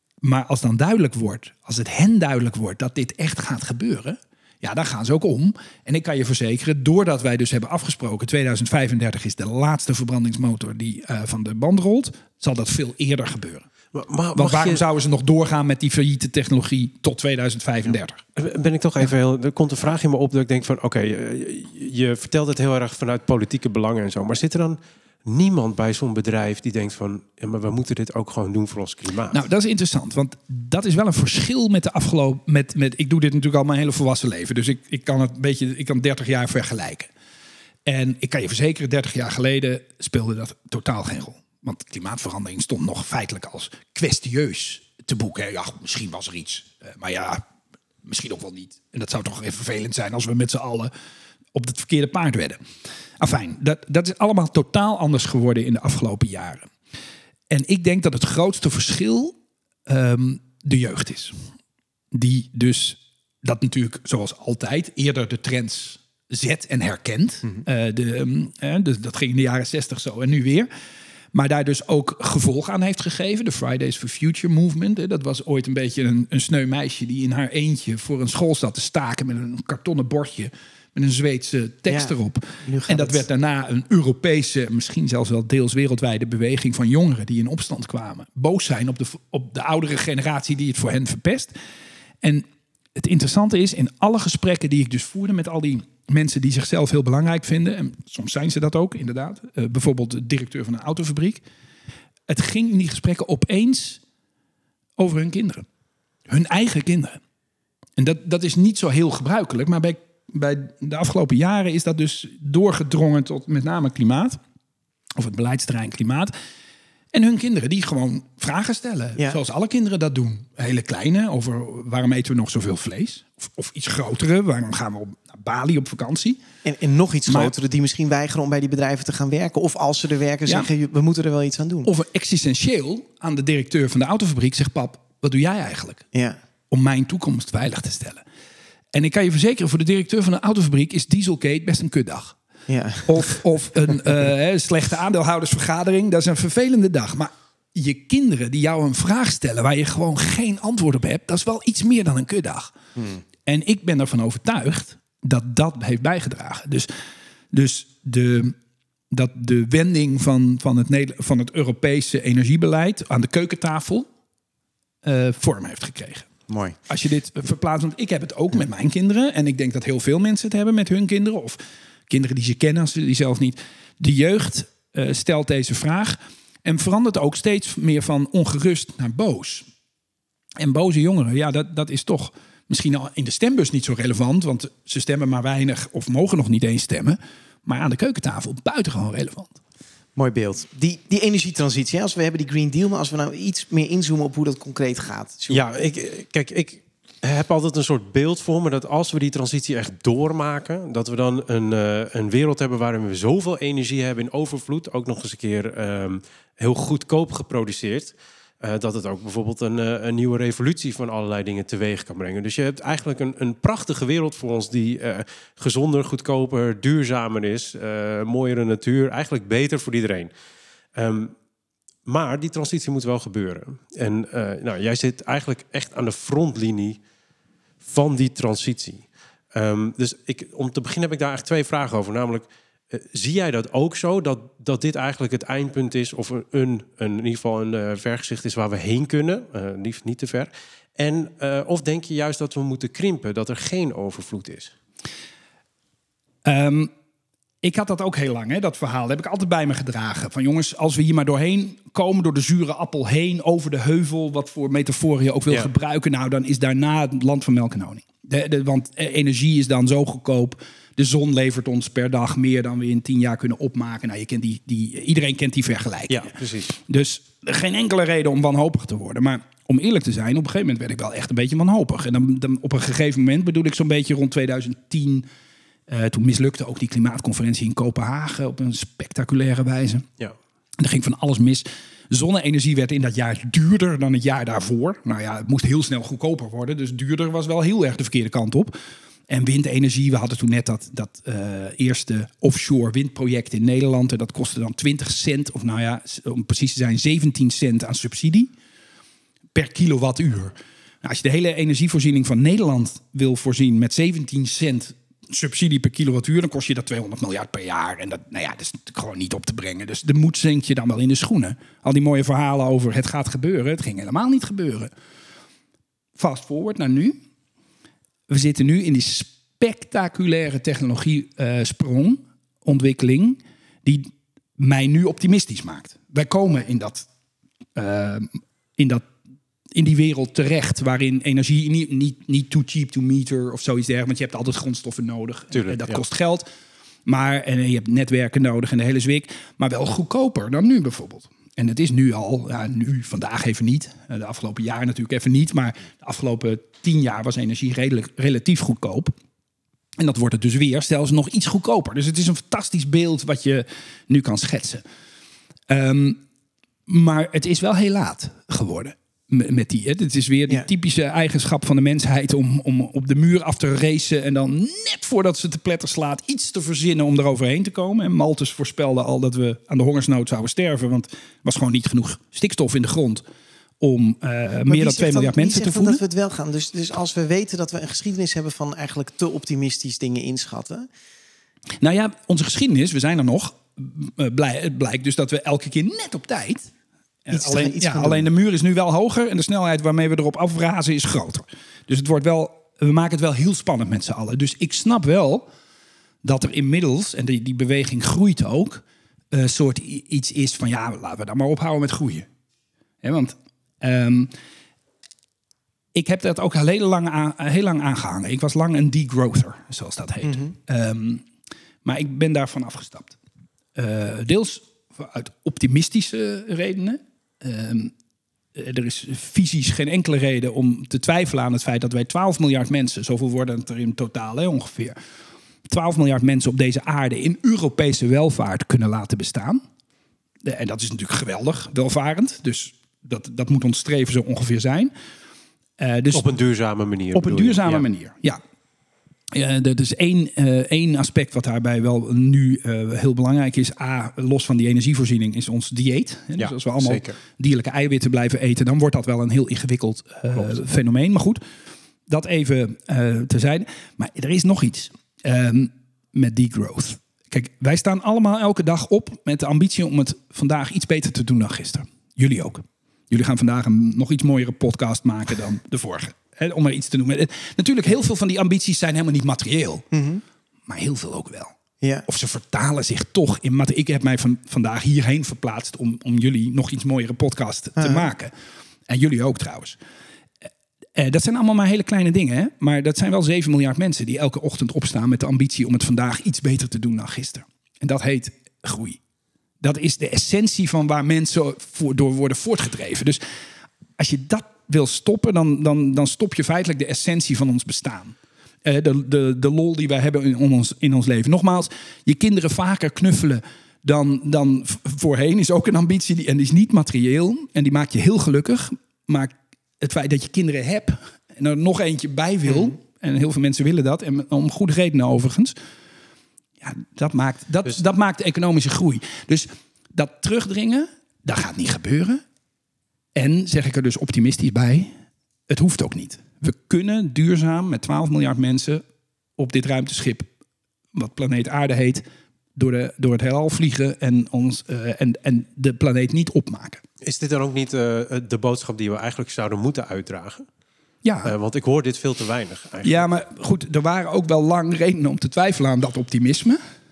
Maar als dan duidelijk wordt, als het hen duidelijk wordt dat dit echt gaat gebeuren, ja, dan gaan ze ook om. En ik kan je verzekeren, doordat wij dus hebben afgesproken, 2035 is de laatste verbrandingsmotor die eh, van de band rolt, zal dat veel eerder gebeuren. Maar, Want waarom je- zouden ze nog doorgaan met die failliete technologie tot 2035? Ben ik toch even heel. Er komt een vraag in me op dat ik denk van oké, je, je vertelt het heel erg vanuit politieke belangen en zo. Maar zit er dan niemand bij zo'n bedrijf die denkt van ja, maar we moeten dit ook gewoon doen voor ons klimaat? Nou, dat is interessant, want dat is wel een verschil met de afgelopen. Met, met, ik doe dit natuurlijk al mijn hele volwassen leven, dus ik, ik kan het een beetje, ik kan 30 jaar vergelijken. En ik kan je verzekeren, 30 jaar geleden speelde dat totaal geen rol. Want klimaatverandering stond nog feitelijk als kwestieus te boeken. Ja, misschien was er iets, eh, maar ja, misschien ook wel niet. En dat zou toch even vervelend zijn als we met z'n allen op het verkeerde paard wedden. Afijn, dat, dat is allemaal totaal anders geworden in de afgelopen jaren. En ik denk dat het grootste verschil ehm, de jeugd is. Die dus dat natuurlijk, zoals altijd, eerder de trends zet en herkent. Eh, de, ehm, eh, dus dat ging in de jaren 60 zo en nu weer. Maar daar dus ook gevolg aan heeft gegeven. De Fridays for Future movement. hè. Dat was ooit een beetje een, een sneu meisje die in haar eentje voor een school zat te staken met een kartonnen bordje. Met een Zweedse tekst Ja, erop. En dat het- werd daarna een Europese, misschien zelfs wel deels wereldwijde beweging van jongeren die in opstand kwamen. Boos zijn op de, op de oudere generatie die het voor hen verpest. En het interessante is, in alle gesprekken die ik dus voerde met al die mensen die zichzelf heel belangrijk vinden, en soms zijn ze dat ook inderdaad, eh, bijvoorbeeld de directeur van een autofabriek, het ging in die gesprekken opeens over hun kinderen. Hun eigen kinderen. En dat, dat is niet zo heel gebruikelijk, maar bij, bij de afgelopen jaren is dat dus doorgedrongen tot met name klimaat, of het beleidsterrein klimaat. En hun kinderen die gewoon vragen stellen. Ja. Zoals alle kinderen dat doen. Hele kleine, over waarom eten we nog zoveel vlees? Of, of iets grotere, waarom gaan we op, naar Bali op vakantie? en, en nog iets Maar- grotere die misschien weigeren om bij die bedrijven te gaan werken. Of als ze er werken, Ja. zeggen we moeten er wel iets aan doen. Of existentieel aan de directeur van de autofabriek zegt... pap, wat doe jij eigenlijk ja. om mijn toekomst veilig te stellen? En ik kan je verzekeren, voor de directeur van een autofabriek... is Dieselgate best een kutdag. Ja. Of, of een eh, slechte aandeelhoudersvergadering. Dat is een vervelende dag. Maar je kinderen die jou een vraag stellen waar je gewoon geen antwoord op hebt, dat is wel iets meer dan een kutdag. En ik ben ervan overtuigd dat dat heeft bijgedragen. Dus, dus de, dat de wending van, van, het, van het Europese energiebeleid aan de keukentafel eh, vorm heeft gekregen. Mooi. Als je dit verplaatst, want ik heb het ook met mijn kinderen. En ik denk dat heel veel mensen het hebben met hun kinderen. Of kinderen die ze kennen, als ze die zelf niet. De jeugd eh, stelt deze vraag. En verandert ook steeds meer van ongerust naar boos. En boze jongeren, ja, dat, dat is toch misschien al in de stembus niet zo relevant. Want ze stemmen maar weinig of mogen nog niet eens stemmen. Maar aan de keukentafel buitengewoon relevant. Mooi beeld. Die, die energietransitie, als we hebben die Green Deal, maar als we nou iets meer inzoomen op hoe dat concreet gaat. Ja, ik, kijk, ik heb altijd een soort beeld voor me dat als we die transitie echt doormaken, dat we dan een, eh, een wereld hebben waarin we zoveel energie hebben in overvloed, ook nog eens een keer ehm, heel goedkoop geproduceerd. Eh, dat het ook bijvoorbeeld een, eh, een nieuwe revolutie van allerlei dingen teweeg kan brengen. Dus je hebt eigenlijk een, een prachtige wereld voor ons die eh, gezonder, goedkoper, duurzamer is, mooiere natuur, eigenlijk beter voor iedereen. Ehm, maar die transitie moet wel gebeuren. En nou, jij zit eigenlijk echt aan de frontlinie van die transitie. Ehm, dus ik, om te beginnen heb ik daar eigenlijk twee vragen over. Namelijk, eh, zie jij dat ook zo? Dat, dat dit eigenlijk het eindpunt is, of een, een, in ieder geval een eh, vergezicht is waar we heen kunnen, eh, liefst niet te ver. En of denk je juist dat we moeten krimpen, dat er geen overvloed is? Ehm, ik had dat ook heel lang, hè, dat verhaal. Dat heb ik altijd bij me gedragen. Van jongens, als we hier maar doorheen komen, door de zure appel heen, over de heuvel, wat voor metafoor je ook wil Ja. gebruiken, nou, dan is daarna het land van melk en honing. De, de, want energie is dan zo goedkoop. De zon levert ons per dag meer dan we in tien jaar kunnen opmaken. Nou, je kent die, die, iedereen kent die vergelijking. precies. Dus geen enkele reden om wanhopig te worden. Maar om eerlijk te zijn, op een gegeven moment werd ik wel echt een beetje wanhopig. En dan, dan op een gegeven moment bedoel ik zo'n beetje rond 2010. eh, toen mislukte ook die klimaatconferentie in Kopenhagen op een spectaculaire wijze. Ja. En er ging van alles mis. Zonne-energie werd in dat jaar duurder dan het jaar daarvoor. Nou ja, het moest heel snel goedkoper worden. Dus duurder was wel heel erg de verkeerde kant op. En windenergie, we hadden toen net dat, dat eh, eerste offshore windproject in Nederland. En dat kostte dan 20 cent, of nou ja, om precies te zijn, 17 cent aan subsidie per kilowattuur. Nou, als je de hele energievoorziening van Nederland wil voorzien met 17 cent subsidie per kilowattuur, dan kost je dat 200 miljard per jaar. En dat, nou ja, dat is gewoon niet op te brengen. Dus de moed zinkt je dan wel in de schoenen. Al die mooie verhalen over het gaat gebeuren, het ging helemaal niet gebeuren. Fast forward naar nu. We zitten nu in die spectaculaire technologie-sprong, ontwikkeling, die mij nu optimistisch maakt. Wij komen in dat eh, in, dat, in die wereld terecht waarin energie niet, niet, niet too cheap to meter of zoiets dergelijks. Want je hebt altijd grondstoffen nodig. Tuurlijk, en dat ja. kost geld. Maar en je hebt netwerken nodig en de hele zwik. Maar wel goedkoper dan nu bijvoorbeeld. En het is nu al, ja, nu vandaag even niet. Eh, De afgelopen jaar natuurlijk even niet. Maar de afgelopen tien jaar was energie redelijk, relatief goedkoop. En dat wordt het dus weer, zelfs nog iets goedkoper. Dus het is een fantastisch beeld wat je nu kan schetsen. Ehm, maar het is wel heel laat geworden. Met die, hè. Het is weer die Ja. typische eigenschap van de mensheid om, om op de muur af te racen. En dan net voordat ze te pletter slaat, iets te verzinnen om eroverheen te komen. En Malthus voorspelde al dat we aan de hongersnood zouden sterven. Want er was gewoon niet genoeg stikstof in de grond om eh, meer dan 2 miljard mensen te voeden. dat we het wel gaan. Dus, dus als we weten dat we een geschiedenis hebben van eigenlijk te optimistisch dingen inschatten. Nou ja, onze geschiedenis, we zijn er nog. Eh, blijkt dus dat we elke keer net op tijd. Eh, Iets alleen, iets ja, alleen de muur is nu wel hoger en de snelheid waarmee we erop afrazen is groter. Dus het wordt wel, we maken het wel heel spannend met z'n allen. Dus ik snap wel dat er inmiddels, en die, die beweging groeit ook, een soort i- iets is van ja, laten we dan maar ophouden met groeien. Want ehm, ik heb dat ook heel lang, aan, heel lang aangehangen. Ik was lang een degrowther, zoals dat heet. Ehm, maar ik ben daarvan afgestapt. Eh, deels uit optimistische redenen. Ehm, er is fysisch geen enkele reden om te twijfelen aan het feit dat wij 12 miljard mensen, zoveel worden het er in totaal hè, ongeveer, 12 miljard mensen op deze aarde in Europese welvaart kunnen laten bestaan. En dat is natuurlijk geweldig, welvarend. Dus dat, dat moet ons streven zo ongeveer zijn. Eh, dus Op een duurzame manier. op een je? duurzame Ja. manier, ja. Ja, er is één, eh, één aspect wat daarbij wel nu eh, heel belangrijk is. A, los van die energievoorziening, is ons dieet. Dus als we allemaal zeker. dierlijke eiwitten blijven eten, dan wordt dat wel een heel ingewikkeld eh, fenomeen. Maar goed, dat even eh terzijde. Maar er is nog iets ehm, met degrowth. Kijk, wij staan allemaal elke dag op met de ambitie om het vandaag iets beter te doen dan gisteren. Jullie ook. Jullie gaan vandaag een nog iets mooiere podcast maken dan de vorige. Hè, om maar iets te noemen. Eh, Natuurlijk, heel veel van die ambities zijn helemaal niet materieel. Maar heel veel ook wel. Ja. Of ze vertalen zich toch in materie. Ik heb mij van, vandaag hierheen verplaatst om, om jullie nog iets mooiere podcast te maken. En jullie ook trouwens. Eh, dat zijn allemaal maar hele kleine dingen. Hè? Maar dat zijn wel 7 miljard mensen die elke ochtend opstaan met de ambitie om het vandaag iets beter te doen dan gisteren. En dat heet groei. Dat is de essentie van waar mensen voor, door worden voortgedreven. Dus als je dat wil stoppen, dan, dan, dan stop je feitelijk de essentie van ons bestaan. Eh, de, de, de lol die wij hebben in ons, in ons leven. Nogmaals, je kinderen vaker knuffelen dan, dan voorheen is ook een ambitie. Die, en die is niet materieel. En die maakt je heel gelukkig. Maar het feit dat je kinderen hebt en er nog eentje bij wil. En heel veel mensen willen dat. En om goede redenen overigens. Ja, dat maakt, dat, Dus- dat maakt de economische groei. Dus dat terugdringen, dat gaat niet gebeuren. En zeg ik er dus optimistisch bij, het hoeft ook niet. We kunnen duurzaam met 12 miljard mensen op dit ruimteschip, wat planeet Aarde heet, door, de, door het heelal vliegen en, ons, eh, en, en de planeet niet opmaken. Is dit dan ook niet eh, de boodschap die we eigenlijk zouden moeten uitdragen? Ja, Eh, want ik hoor dit veel te weinig eigenlijk. Ja, maar goed, er waren ook wel lang redenen om te twijfelen aan dat optimisme.